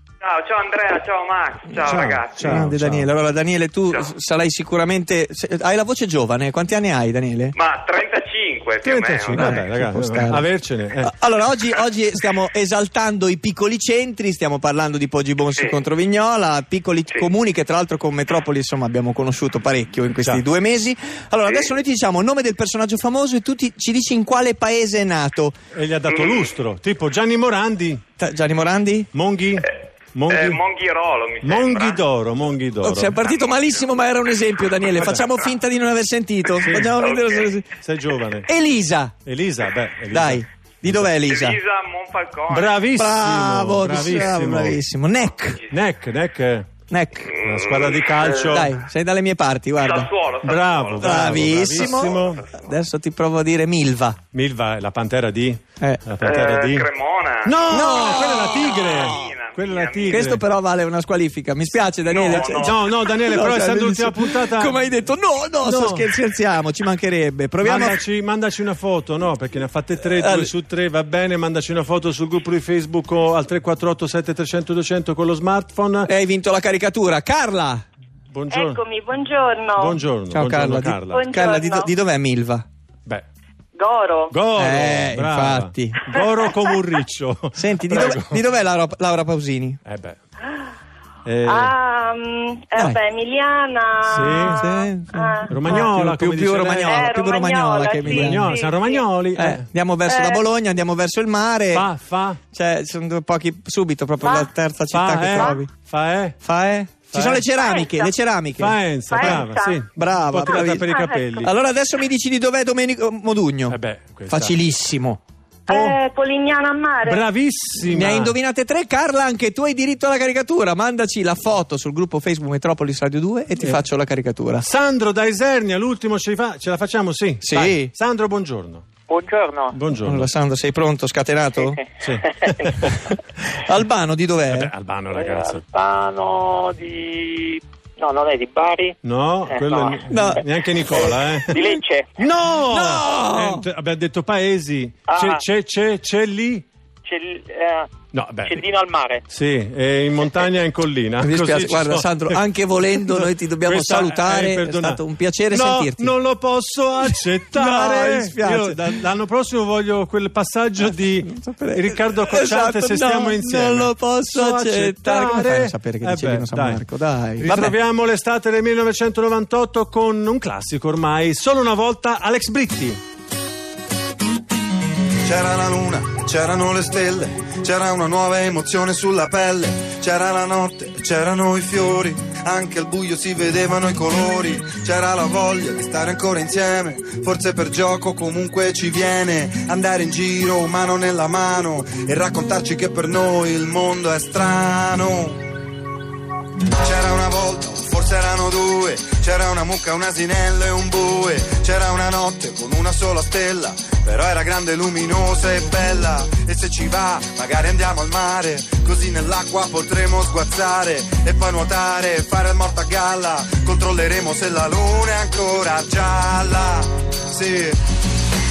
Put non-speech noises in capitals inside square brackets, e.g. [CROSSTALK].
Ciao, ciao Andrea, ciao Max, ciao, Ciao, ragazzi. ciao. Grande Daniele. Allora Daniele, tu Ciao. s- sarai sicuramente se- hai la voce giovane, quanti anni hai Daniele? Ma 35 più 35, o meno. vabbè, dai. ci può ragazzi, stare. avercene. eh. A- Allora, oggi, oggi stiamo esaltando i piccoli centri, stiamo parlando di Poggi Bonsi Sì. contro Vignola, piccoli Sì. comuni che tra l'altro con Metropoli insomma abbiamo conosciuto parecchio in questi Già. due mesi. Allora, Sì. adesso noi ti diciamo il nome del personaggio famoso e tu ti- ci dici in quale paese è nato. E gli ha dato lustro, tipo Gianni Morandi, Ta- Gianni Morandi? Monghi, Eh, Monghi, eh, Monghirolo, mi sembra. Monghi d'oro, Monghi d'oro. Oh, sei partito malissimo, ma era un esempio, Daniele. Facciamo finta di non aver sentito. Sì. Facciamo finta di non aver Ok. sentito. Sei giovane. Elisa, Elisa, beh, Elisa. Eh, dai, di dov'è Elisa? Elisa Monfalcone. Bravissimo, Bravo, bravissimo. bravissimo, bravissimo. Neck, Neck, neck, eh, neck. una squadra di calcio. Dai, sei dalle mie parti, guarda. Sassuolo, Sassuolo. Bravo, bravo. Bravissimo. bravissimo. Adesso ti provo a dire Milva. Milva è la pantera di? Eh. La pantera Eh, di? Cremona. No, No! quella è la tigre. Mina, quella è Mina, la tigre. Questo però vale una squalifica. Mi spiace, Daniele. No, Cioè, no. cioè- Eh. No, no, Daniele, però cioè, essendo benissimo. l'ultima puntata Come hai detto, no, no, sto No. scher- scherziamo, ci mancherebbe. Proviamo a Mandaci, mandaci una foto, no? Perché ne ha fatte tre, Allora- due su tre, va bene. Mandaci una foto sul gruppo di Facebook o al 348 7300 200 con lo smartphone. e Eh, hai vinto la caricatura. Carla! Buongiorno. Eccomi, buongiorno. Buongiorno. Ciao buongiorno, Carla. di- Carla. Buongiorno. Carla, di, do- di dov'è Milva? Beh, Goro. Goro, Eh, brava. infatti. Goro come un riccio. Senti, di, Prego. dov'è, di dov'è Laura, Laura Pausini? Eh beh. Eh, Ah, mm, eh, Dai. vabbè, Emiliana. Sì, sì. Ah, Romagnola, più, come più, più dice lei. romagnola, Eh, più romagnola romagnola, che sì, Milano. Romagnoli, sì, siamo Romagnoli. Eh, eh. andiamo verso Eh. la Bologna, andiamo verso il mare. Fa, fa, Cioè, sono due pochi subito, proprio Fa- la terza città fa, che eh, trovi. fa, eh. Fa, eh? Ci eh. sono le ceramiche, Faenza. le ceramiche. Faenza, Faenza. brava, sì. Brava, Un po' tirata bravi- per i Ah, ecco. capelli. Allora adesso mi dici di dov'è Domenico Modugno. Eh beh, questa- Facilissimo. Eh, Polignano a mare. Bravissima. Ne hai indovinate tre, Carla, anche tu hai diritto alla caricatura. Mandaci la foto sul gruppo Facebook Metropolis Radio 2 e ti Eh. faccio la caricatura. Sandro da Isernia, l'ultimo ce, li fa- ce la facciamo, sì. Sì. Vai. Sandro, buongiorno. Buongiorno. Buongiorno. Allora, Sandro, sei pronto? Scatenato? [LAUGHS] Sì. Albano, di dov'è? Vabbè, Albano, ragazzo. Eh, Albano di... No, non è di Bari. No, Eh, quello no. ne- No. neanche Nicola, eh. Di Lecce. No! No! Eh, t- abbiamo detto paesi. C'è, Ah. c'è, c'è, c'è lì. C'è, eh, No, beh. Cellino al mare. Sì, è in montagna e in collina. Mi Così dispiace, ci guarda, sono. Sandro, anche volendo noi ti dobbiamo Questa- salutare, eh, è perdona. stato un piacere No, sentirti. Non [LAUGHS] lo posso accettare. No, mi dispiace. Eh, Io da- l'anno prossimo voglio quel passaggio di saprei. Riccardo Cocciante Esatto, se no, stiamo insieme. Eh non lo posso accettare. Come fai a non sapere che dicevi beh, non San dai. Marco? Dai. Ritroviamo l'estate del 1998 con un classico ormai, solo una volta Alex Britti. C'era la luna, c'erano le stelle, c'era una nuova emozione sulla pelle, c'era la notte, c'erano i fiori, anche al buio si vedevano i colori, c'era la voglia di stare ancora insieme, forse per gioco comunque ci viene, andare in giro mano nella mano e raccontarci che per noi il mondo è strano. C'era una volta, forse erano due, c'era una mucca, un asinello e un bue, c'era una notte con una sola stella, però era grande, luminosa e bella, e se ci va magari andiamo al mare, così nell'acqua potremo sguazzare e poi nuotare e fare il morto a galla, controlleremo se la luna è ancora gialla. Sì.